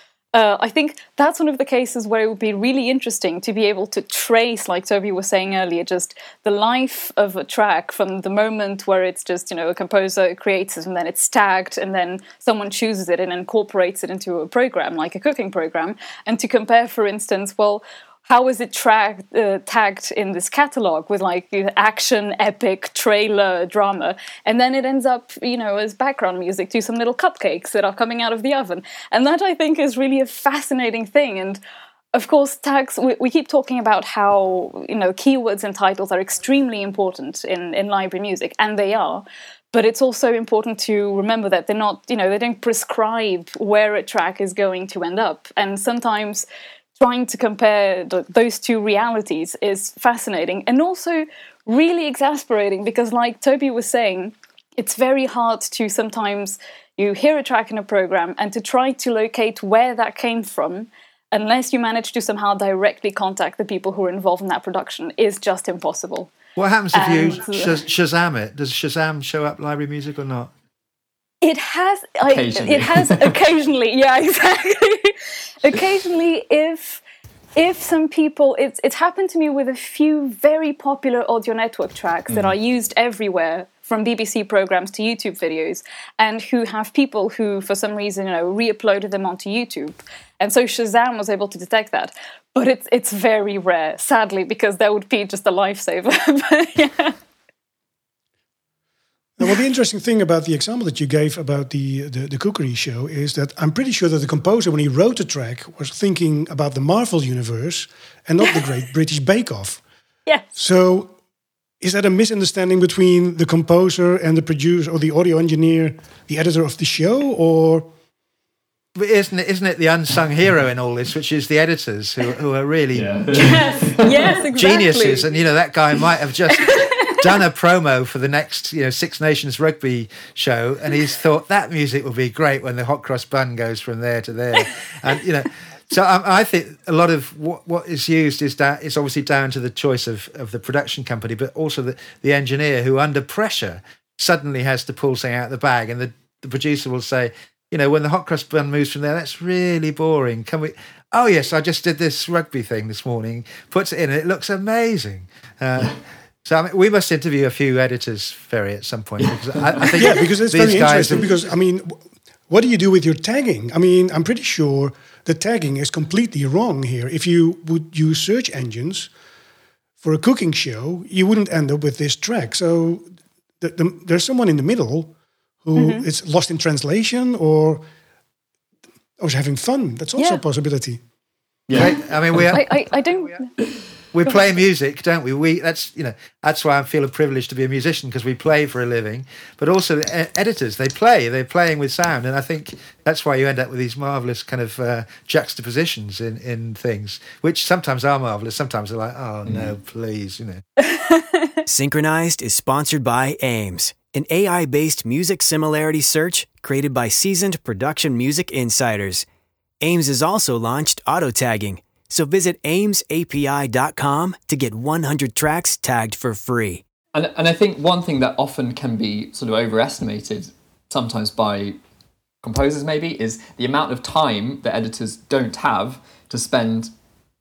uh, I think that's one of the cases where it would be really interesting to be able to trace, like Toby was saying earlier, just the life of a track from the moment where it's just, you know, a composer creates it and then it's tagged and then someone chooses it and incorporates it into a program, like a cooking program, and to compare, for instance, well, how is it tracked, uh, tagged in this catalog with like action, epic, trailer, drama, and then it ends up, you know, as background music to some little cupcakes that are coming out of the oven, and that I think is really a fascinating thing. And of course, tags. We, we keep talking about how you know keywords and titles are extremely important in in library music, and they are but it's also important to remember that they're not you know they don't prescribe where a track is going to end up and sometimes trying to compare those two realities is fascinating and also really exasperating because, like Toby was saying, it's very hard to sometimes you hear a track in a program and to try to locate where that came from unless you manage to somehow directly contact the people who are involved in that production is just impossible. What happens if and, you Shaz- Shazam it? Does Shazam show up library music or not? It has. I, it has occasionally. Yeah, exactly. occasionally, if if some people, it's it's happened to me with a few very popular audio network tracks mm. that are used everywhere, from BBC programs to YouTube videos, and who have people who, for some reason, you know, re-uploaded them onto YouTube, and so Shazam was able to detect that. But it's it's very rare, sadly, because that would be just a lifesaver. but, yeah. Now, well, the interesting thing about the example that you gave about the, the, the cookery show is that I'm pretty sure that the composer, when he wrote the track, was thinking about the Marvel universe and not the Great British Bake Off. Yeah. So, is that a misunderstanding between the composer and the producer or the audio engineer, the editor of the show, or? Isn't it, isn't it the unsung hero in all this, which is the editors who, who are really yeah. yes, yes, exactly. geniuses? And you know that guy might have just done a promo for the next, you know, Six Nations rugby show, and he's thought that music will be great when the hot cross bun goes from there to there, and you know. So um, I think a lot of what, what is used is that it's obviously down to the choice of, of the production company, but also the, the engineer who, under pressure, suddenly has to pull something out of the bag, and the, the producer will say, you know, when the hot cross bun moves from there, that's really boring. Can we? Oh yes, I just did this rugby thing this morning. Puts it in, and it looks amazing. Uh, so I mean, we must interview a few editors, Ferry, at some point. Because I, I think yeah, because it's very interesting. have- Because I mean, what do you do with your tagging? I mean, I'm pretty sure the tagging is completely wrong here. If you would use search engines for a cooking show, you wouldn't end up with this track. So the, the, there's someone in the middle who mm-hmm. is lost in translation or or is having fun. That's also Yeah. a possibility. Yeah. I mean, we I, I, I don't. We play music, don't we? We that's you know that's why I feel a privilege to be a musician because we play for a living. But also the e- editors, they play, they're playing with sound, and I think that's why you end up with these marvelous kind of uh, juxtapositions in in things, which sometimes are marvelous, sometimes they're like, oh no, please, you know. Synchronized is sponsored by AIMS, an AI based music similarity search created by seasoned production music insiders. AIMS has also launched auto tagging, so visit aimsapi.com to get 100 tracks tagged for free. And, and I think one thing that often can be sort of overestimated, sometimes by composers maybe, is the amount of time that editors don't have to spend